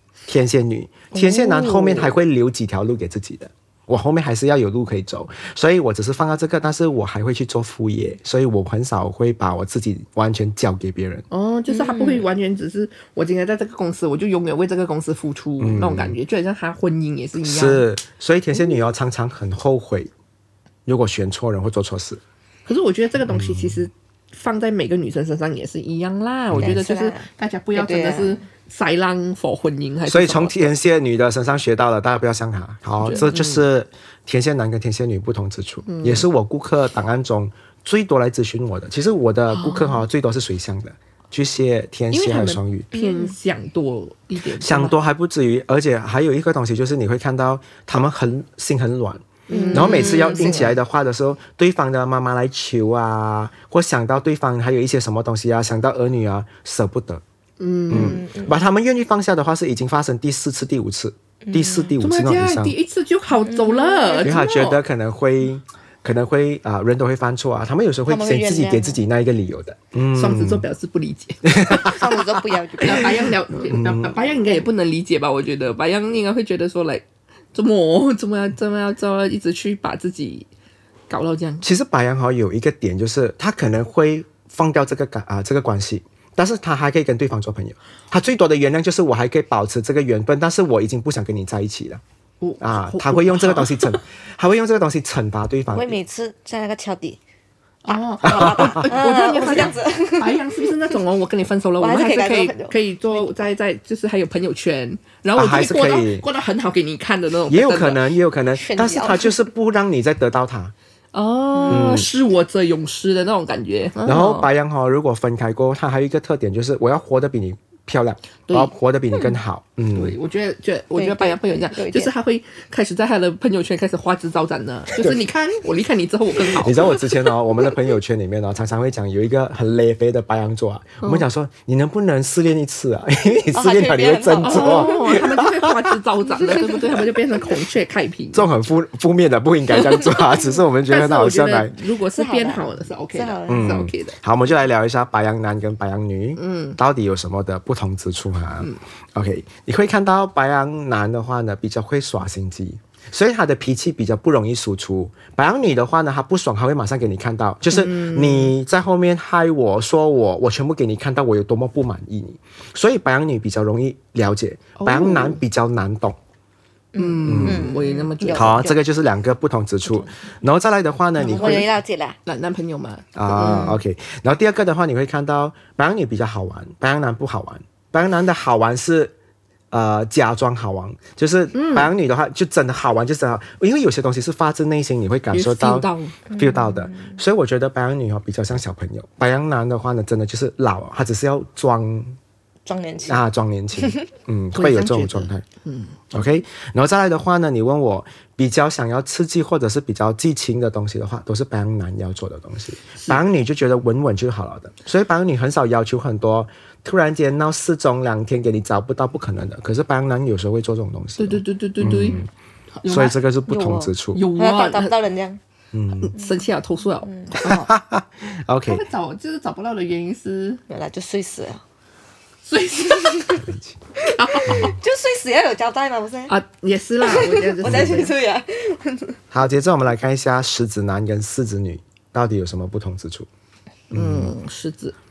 天蝎女，天蝎男后面还会留几条路给自己的。我后面还是要有路可以走，所以我只是放到这个，但是我还会去做副业，所以我很少会把我自己完全交给别人。哦，就是他不会完全只是我今天在这个公司，我就永远为这个公司付出那种感觉，就好像他婚姻也是一样。嗯是，所以天蝎女妖常常很后悔，如果选错人或做错事。可是我觉得这个东西其实放在每个女生身上也是一样啦。嗯我觉得就是也是啦大家不要真的也是塞浪 for 婚姻还是所以什从么天蝎女的身上学到了，大家不要像她。好，嗯这就是天蝎男跟天蝎女不同之处，也是我顾客档案中最多来咨询我的。其实我的顾客哈、最多是水象的，巨蟹、天哦因为蝎还他有双们鱼。偏想多一点，想多还不至于，而且还有一个东西就是你会看到他们很心很软。嗯然后每次要拎起来的话的时候，对方的妈妈来求啊，或想到对方还有一些什么东西啊，想到儿女啊，舍不得。嗯把他们愿意放下的话，是已经发生第四次、第五次、第四、第五怎么次那种以这样？上嗯第，一次就好走因了，为真他的觉得可能会，可能会啊、人都会犯错啊，他们有时候他会们会先自己原谅给自己那一个理由的。双子座表示不理解。上次都不要就不要 白白羊了，嗯白白羊应该也不能理解吧？我觉得白羊应该会觉得说，来，怎么怎么要怎么要怎么要一直去把自己搞到这样？其实白羊好有一个点，就是他可能会放掉这个感啊、这个关系，但是他还可以跟对方做朋友。他最多的原谅就是我还可以保持这个缘分，但是我已经不想跟你在一起了我啊我。他会用这个东西惩， 他会用这个东西惩罚对方哎我。每次在那个敲底，哦，我我我突然间发啊现我是这白羊是不是那种哦？我跟你分手了，我 我们还是还是可可以以跟他做朋友可以做在在就是还有朋友圈，然后我啊还就是会过到可以过到很好给你看的那种，也有真的可能，也有可能炫，耀但是他就是不让你再得到他。哦，是我者永失的那种感觉。嗯然后哦白羊哈，如果分开过后，他还有一个特点就是我要活得比你漂亮，我对要活得比你更好。嗯，对，我觉得，觉得我觉得对白羊会有这对有样，就一点是他会开始在他的朋友圈开始花枝招展的，就是你看我离开你之后我更好你，知道我之前哦，我们的朋友圈里面哦，常常会讲有一个很累肥的白羊座啊，嗯我们讲说你能不能失恋一次啊？ 因为你失恋了你会振作，啊哦，他们就会花枝招展 了，对不对？他们就变成孔雀开屏这。种很负负面的不应该这样做啊，只是我们觉得但是很好我觉笑得来。，如果是是好的变好的是 OK 是好的，的嗯是 OK 的。好，我们就来聊一下白羊男跟白羊女，嗯，到底有什么的不同之处哈、OK，你会看到白羊男的话呢，比较会耍心机，所以他的脾气比较不容易输出。白羊女的话呢，她不爽，她会马上给你看到，就是你在后面嗨我说我，我全部给你看到我有多么不满意你。所以白羊女比较容易了解，白羊男比较难懂。嗯，我也那么觉有得。好，这个就是两个不同之处。然后再来的话 呢，你我会有了解啦。男男朋友嘛，啊、o 嗯 k 然后第二个的话，你会看到白羊女比较好玩，白羊男不好玩。白羊男的好玩是呃假装好玩，就是嗯白羊女的话就真的好玩，就真的好，因为有些东西是发自内心，你会感受有到 feel 到嗯 feel 到的。所以我觉得白羊女哦比较像小朋友，白羊男的话呢，真的就是老，他只是要装装年轻，啊装年 轻，嗯，我会也有这这种样觉状得嗯态。OK，然后再来的话呢，你问我比较想要刺激或者是比较激情的东西的话，都是白羊男要做的东西，白羊女就觉得稳稳就好了的，所以白羊女很少要求很多，突然间闹失踪两天给你找不到不可能的，可是白羊男有时候会做这种东西对的，对对对对对，有吗嗯所以这个是不同之处。有还要啊打，打不到人这样。生气了，啊投诉了。他 OK，们找就是找不到的原因是，没有啦，就睡死了，所 以是就睡死要有交代嘛，不是？嗯啊，也是 啦，我觉得我在才去睡啊，好，接着我们来看一下狮子男跟狮子女到底有什么不同之处。嗯嗯，狮子，